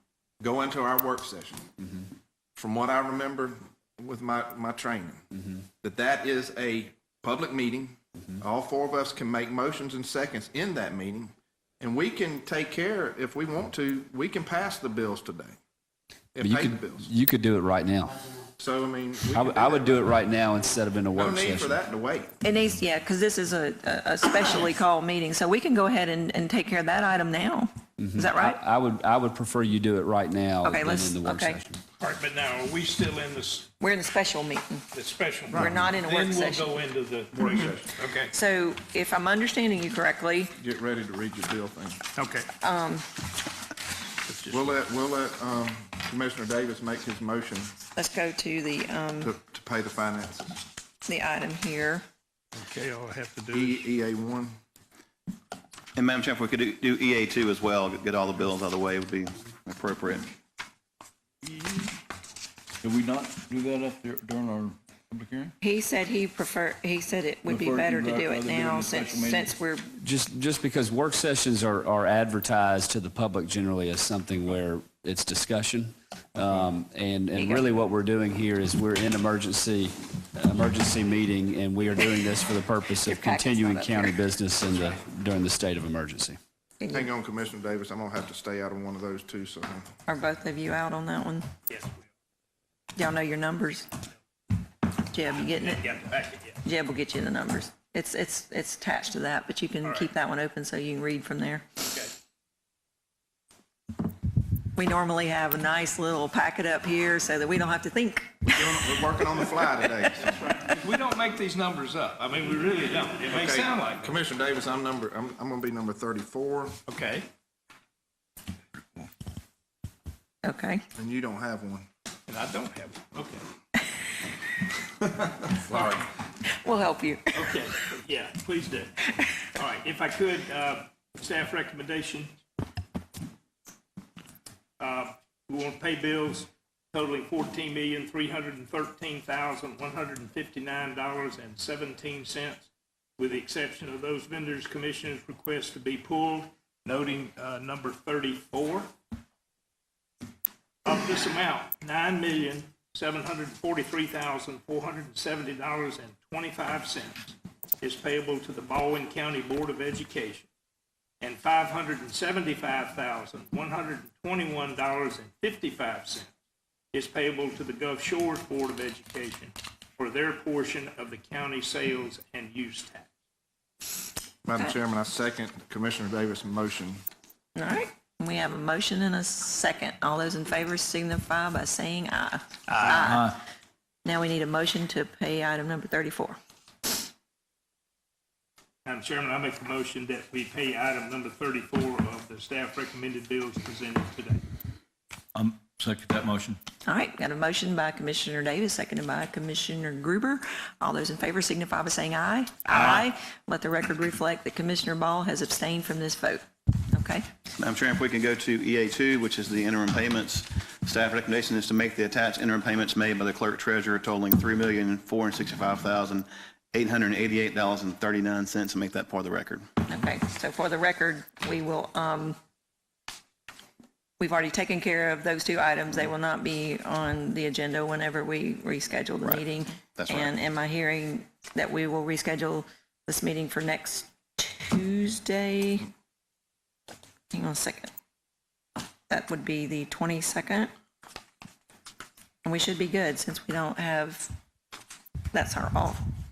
go into our work session. Mm-hmm. From what I remember with my, my training, that that is a public meeting. All four of us can make motions and seconds in that meeting. And we can take care, if we want to, we can pass the bills today. And You pay the could, bills. you could do it right now. So, I mean. we I can would- I would that. do it right now instead of in No a work need for session. that to wait. It needs, yeah, because this is a, a a specially called meeting, so we can go ahead and, and take care of that item now. Is that I, right? I would, I would prefer you do it right now Okay, than let's- in the work okay. session. All right, but now, are we still in this, We're in the special meeting. the special? We're not in a work session. Then we'll go into the work session. Okay, So if I'm understanding you correctly, Get ready to read your bill thing. okay. Um, We'll let, we'll let um, Commissioner Davis make his motion let's go to the, um, to, to pay the finances. the item here. Okay, all I have to do is, EA E, one, And Madam Chair, if we could do do EA2 as well, get all the bills out of the way would be appropriate. Did we not do that up there during our public hearing? He said he prefer, he said it would be Prefer better to you'd do rather it do it in now a since, special meeting. since we're, Just, just because work sessions are, are advertised to the public generally as something where it's discussion. Um, and, and really what we're doing here is we're in emergency, emergency meeting, and we are doing this for the purpose Your of packet's continuing not up here. county business in the, during the state of emergency. hang on Commissioner Davis, I'm gonna have to stay out of one of those too, so. are both of you out on that one? yes, Y'all know your numbers? Jeb, you getting it? yeah, the packet, yeah. Jeb will get you the numbers. It's, it's, it's attached to that, but you can keep that one open so you can read from there. We normally have a nice little packet up here so that we don't have to think. We're working on the fly today. We don't make these numbers up. I mean, we really don't. It may Okay, sound like, it. Commissioner Davis, I'm number, I'm, I'm gonna be number thirty-four, okay, Okay. and you don't have one. and I don't have, it. okay, Sorry. We'll help you. okay, yeah, please do. All right, if I could, uh, staff recommendation. Uh, We want to pay bills totaling fourteen million, three hundred and thirteen thousand, one hundred and fifty-nine dollars and seventeen cents, with the exception of those vendors' commissioners' requests to be pulled, noting uh, number thirty-four. Of this amount, nine million, seven hundred and forty-three thousand, four hundred and seventy dollars and twenty-five cents is payable to the Baldwin County Board of Education and five hundred and seventy-five thousand, one hundred and twenty-one dollars and fifty-five cents is payable to the Gulf Shores Board of Education for their portion of the county sales and use tax. Madam Chairman, I second Commissioner Davis' motion. All right. We have a motion and a second. All those in favor signify by saying aye. Aye. Now we need a motion to pay item number 34. Madam Chairman, I make the motion that we pay item number thirty-four of the staff recommended bills presented today. Um, second that motion. All right, got a motion by Commissioner Davis, seconded by Commissioner Gruber. All those in favor signify by saying aye. Aye. Let the record reflect that Commissioner Ball has abstained from this vote. Okay, Madam Chair, if we can go to EA2, which is the interim payments. Staff recommendation is to make the attached interim payments made by the clerk treasurer totaling $3,465,888.39 and make that part of the record. okay. So for the record, we will, um, we've already taken care of those two items. They will not be on the agenda whenever we reschedule the meeting. That's right. And am I hearing that we will reschedule this meeting for next Tuesday? Hang on a second. That would be the 22nd. And we should be good since we don't have, that's our off.